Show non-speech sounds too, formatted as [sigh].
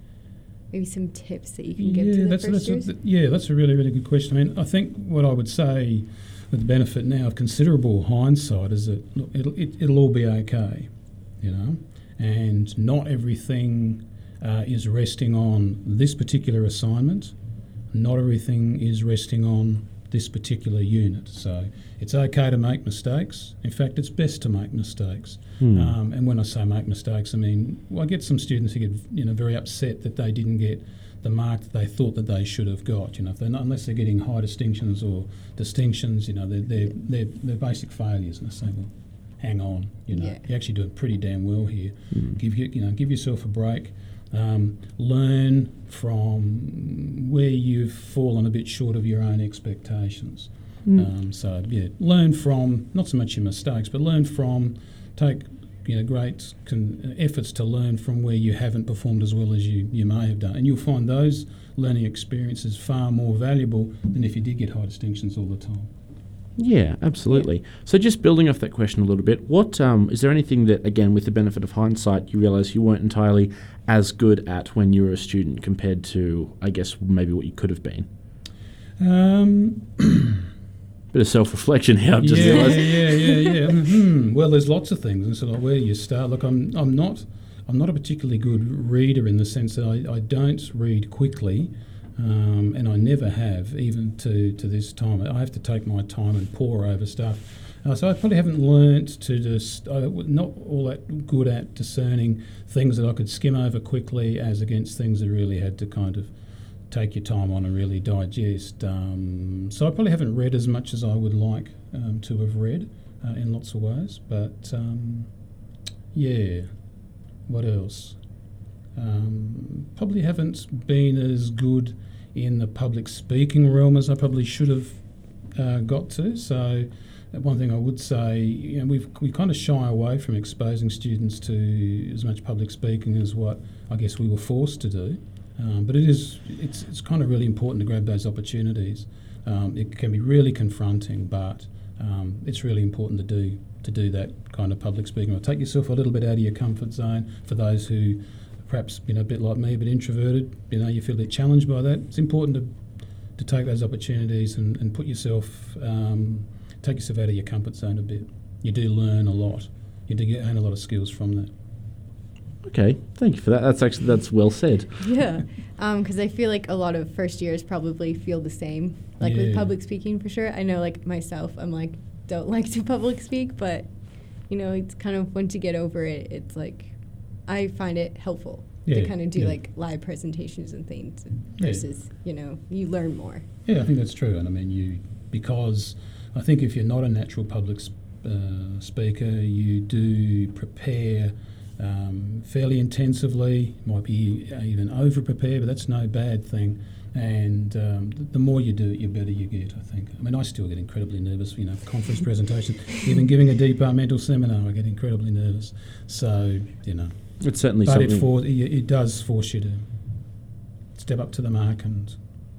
Maybe some tips that you can give to the that's, first that's years. a, yeah, that's a really really good question. I mean, I think what I would say, with the benefit now of considerable hindsight, is that look, it'll it, it'll all be okay, you know, and not everything uh, is resting on this particular assignment. Not everything is resting on this particular unit. So it's okay to make mistakes. In fact, it's best to make mistakes. Hmm. Um, and when I say make mistakes, I mean well, I get some students who get you know very upset that they didn't get the mark that they thought that they should have got. You know, if they're not, unless they're getting high distinctions or distinctions, you know, they're they're they're, they're basic failures. And I say, well, hang on, you know, Yeah. you're actually doing pretty damn well here. Hmm. Give you you know give yourself a break. Um, learn from where you've fallen a bit short of your own expectations. Hmm. Um, so yeah, learn from not so much your mistakes, but learn from take you know great con- efforts to learn from where you haven't performed as well as you, you may have done, and you'll find those learning experiences far more valuable than if you did get high distinctions all the time. Yeah, absolutely. So, just building off that question a little bit, what um, is there anything that, again, with the benefit of hindsight, you realise you weren't entirely as good at when you were a student compared to, I guess, maybe what you could have been? Um, [clears throat] Bit of self-reflection here. I've just yeah, realised. yeah, yeah, yeah. hmm Well, there's lots of things, and so like where do you start? Look, I'm, I'm not, I'm not a particularly good reader in the sense that I, I don't read quickly, um, and I never have, even to, to this time. I have to take my time and pore over stuff. Uh, so I probably haven't learnt to just, w- not all that good at discerning things that I could skim over quickly as against things that really had to kind of take your time on and really digest. Um, so I probably haven't read as much as I would like um, to have read uh, in lots of ways. But um, yeah, what else? Um, probably haven't been as good in the public speaking realm as I probably should have uh, got to. So uh, one thing I would say, you know, we've, we kind of shy away from exposing students to as much public speaking as what I guess we were forced to do. Um, but it is it's, it's kind of really important to grab those opportunities. Um, it can be really confronting, but um, it's really important to do to do that kind of public speaking. Or take yourself a little bit out of your comfort zone. For those who perhaps you know a bit like me, but introverted, you know you feel a bit challenged by that. It's important to to take those opportunities and, and put yourself um, take yourself out of your comfort zone a bit. You do learn a lot. You do gain a lot of skills from that. Okay, thank you for that. That's actually that's well said. [laughs] Yeah, because I feel like a lot of first years probably feel the same. Like with public speaking, for sure. I know, like myself, I'm like don't [laughs] like to public speak, but you know, it's kind of once you get over it, it's like I find it helpful Yeah, to kind of do yeah. like live presentations and things Yeah. versus you know you learn more. Yeah, I think that's true. And I mean, you because I think if you're not a natural public sp- uh, speaker, you do prepare um, fairly intensively. Might be even over prepare, but that's no bad thing. And um, th- the more you do it, the better you get. I think. I mean, I still get incredibly nervous. You know, conference presentations, even giving a departmental seminar, I get incredibly nervous. So you know, It's certainly but something. it, for, it, it does force you to step up to the mark and.